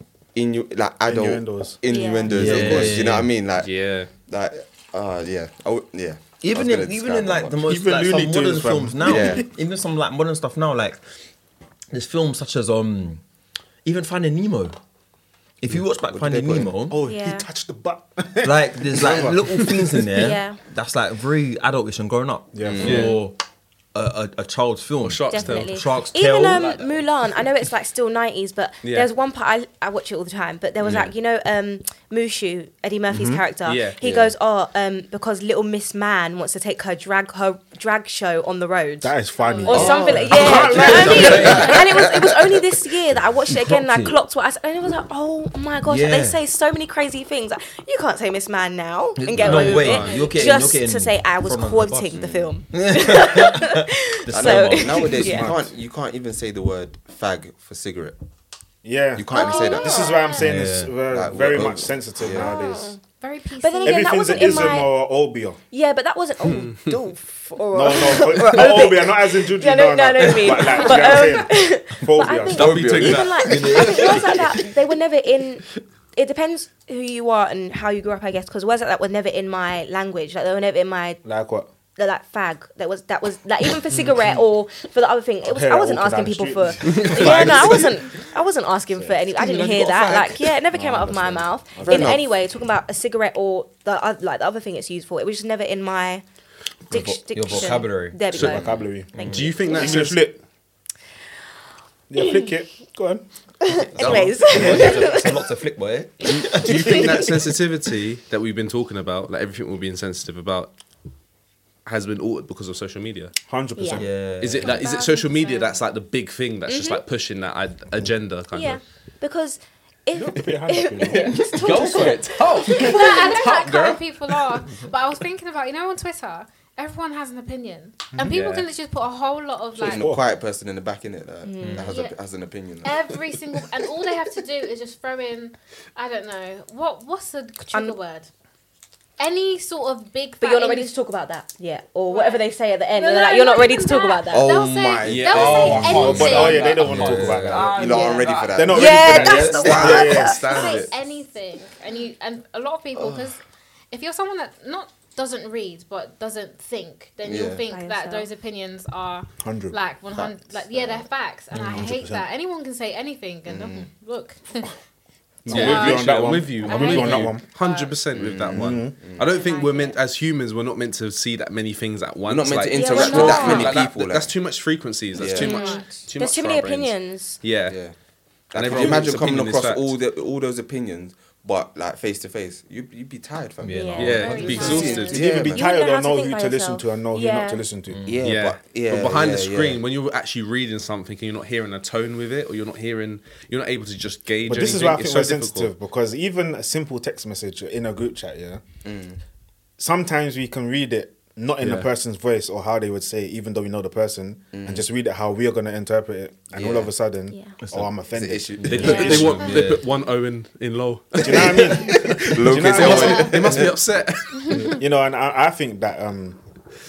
in you like adult Innuendos. innuendos, of Yeah. course. Yeah, you know yeah, what I mean? Like yeah. like uh yeah, I would- yeah. I even was gonna in even describe in that like much. the most Even like, some Looney modern Tunes, fam. films now, Yeah. even some like modern stuff now, like there's films such as um, even Finding Nemo. If you watch back Finding they put in? Nemo, Oh, Yeah. he touched the butt. like there's like little things in there Yeah. that's like very adultish and grown up Yeah. for a, a, a child's film. Shark's Definitely. tail. Shark's Even tail. um, Like that. Mulan, I know it's like still 90s, but Yeah. there's one part I, I watch it all the time. But there was like you know um, Mushu, Eddie Murphy's character. Yeah. He Yeah. goes, oh, um, because Little Miss Man wants to take her drag her drag show on the road. That is Oh. funny. or something like yeah, do you know what I mean? and it was it was only this year that I watched it again. And I Clocked it. clocked what I said, and it was like, oh my gosh, like, they Yeah. say so many crazy things. Like, you can't say Miss Man now and get No away with way. it. You're getting- just you're getting to say I was thrown under the bus. quoting the film. The I so- know, but nowadays Yeah. you can't you can't even say the word fag for cigarette. yeah. You can't even say that. This is why I'm saying it's Yeah. very, Like, very we're- much sensitive nowadays. Very PC. But then again, that Everything's wasn't an in ism my or obio. yeah, but that wasn't oh doof or No, no, but, no obia, not as in juju. Yeah, no, no, no, me. But like, But, um, you know what I'm saying? Phobia. I think- Don't be taking even that. like I think girls like that, they were never in. It depends who you are and how you grew up, I guess. Because words like that were never in my language. Like they were never in my Like what? that like, fag. That was that was like even for cigarette or for the other thing. It was Hear I that wasn't walking asking down the people for. yeah, no, I wasn't. I wasn't asking for any. I didn't Like, you hear got a that. fag. Like yeah, it never came out of my mouth. Fair in enough. any way, talking about a cigarette or the oth- like the other thing it's used for. It was just never in my. Dic- vo- your diction. vocabulary. There we go. Vocabulary. Thank Do you think that's English lit. Yeah, flick it. Go on. Anyways, lots of flick boy. eh? do you think that sensitivity that we've been talking about, like everything we've been sensitive about, has been altered because of social media? 100%. Yeah. Yeah. Is it like is it social media that's like the big thing that's just like pushing that ad- agenda kind yeah, of? because if Go for it. Oh, I don't like how people are, but I was thinking about you know on Twitter, everyone has an opinion, and people Mm-hmm. Yeah. can literally put a whole lot of Even like Mm. a quiet person in the back in it that, that has, Yeah. a, has an opinion. like. every single, and all they have to do is just throw in, I don't know, what what's the trigger word? Any sort of big. But fat you're not ready English- to talk about that. Yeah. Or Right. whatever they say at the end. No, you're no, like, you're not ready even to talk that. about that. Oh They'll say, my They'll God. say Oh, anything. but, oh, yeah, they don't want to talk about that. you lot aren't ready for that. They're not Yeah, ready for that. that's the Stand word. it, Yeah. stand say it. anything, and you and a lot of people because if you're someone that not doesn't read but doesn't think, then you'll Yeah. By think that yourself. those opinions are 100. like one hundred, Facts. Mm-hmm. Mm. like yeah, they're facts, and I hate that. Anyone can say anything, and um, look, I'm with you on that one. I'm with you. I'm with you on that one. Hundred percent with that one. I don't think we're meant as humans. We're not meant to see that many things at once. not meant to like- Yeah, we're interact not. with that many Like, people. That's too much frequencies. That's Yeah. too Too much. much. Too There's much too for many our brains. opinions. Yeah. Yeah. And Like, can everyone's you imagine opinion coming is across fact. all the all those opinions, but like face to face, you'd you'd be tired, fam. Yeah, Yeah, no. Yeah, very be tired. exhausted. You'd either Yeah, be man. tired You or don't know how to know think who by to listen yourself. to and know who Yeah. Mm. not to listen to. Yeah, but yeah, behind yeah, the yeah. screen, when you're actually reading something and you're not hearing a tone with it, or you're not hearing, you're not able to just gauge. But this is anything, why I think it's we're so difficult. sensitive because even a simple text message in a group chat, yeah, Mm. sometimes we can read it not in the Yeah. person's voice or how they would say, it, even though we know the person, and just read it how we are going to interpret it, and all Yeah. of a sudden, Mm. Yeah. oh, I'm offended. It's an Do issue. They, put, they, Yeah. want, they Yeah. put one O in, in low. you know what I mean? Low know case what I L. they must be upset. you know, and I, I think that um,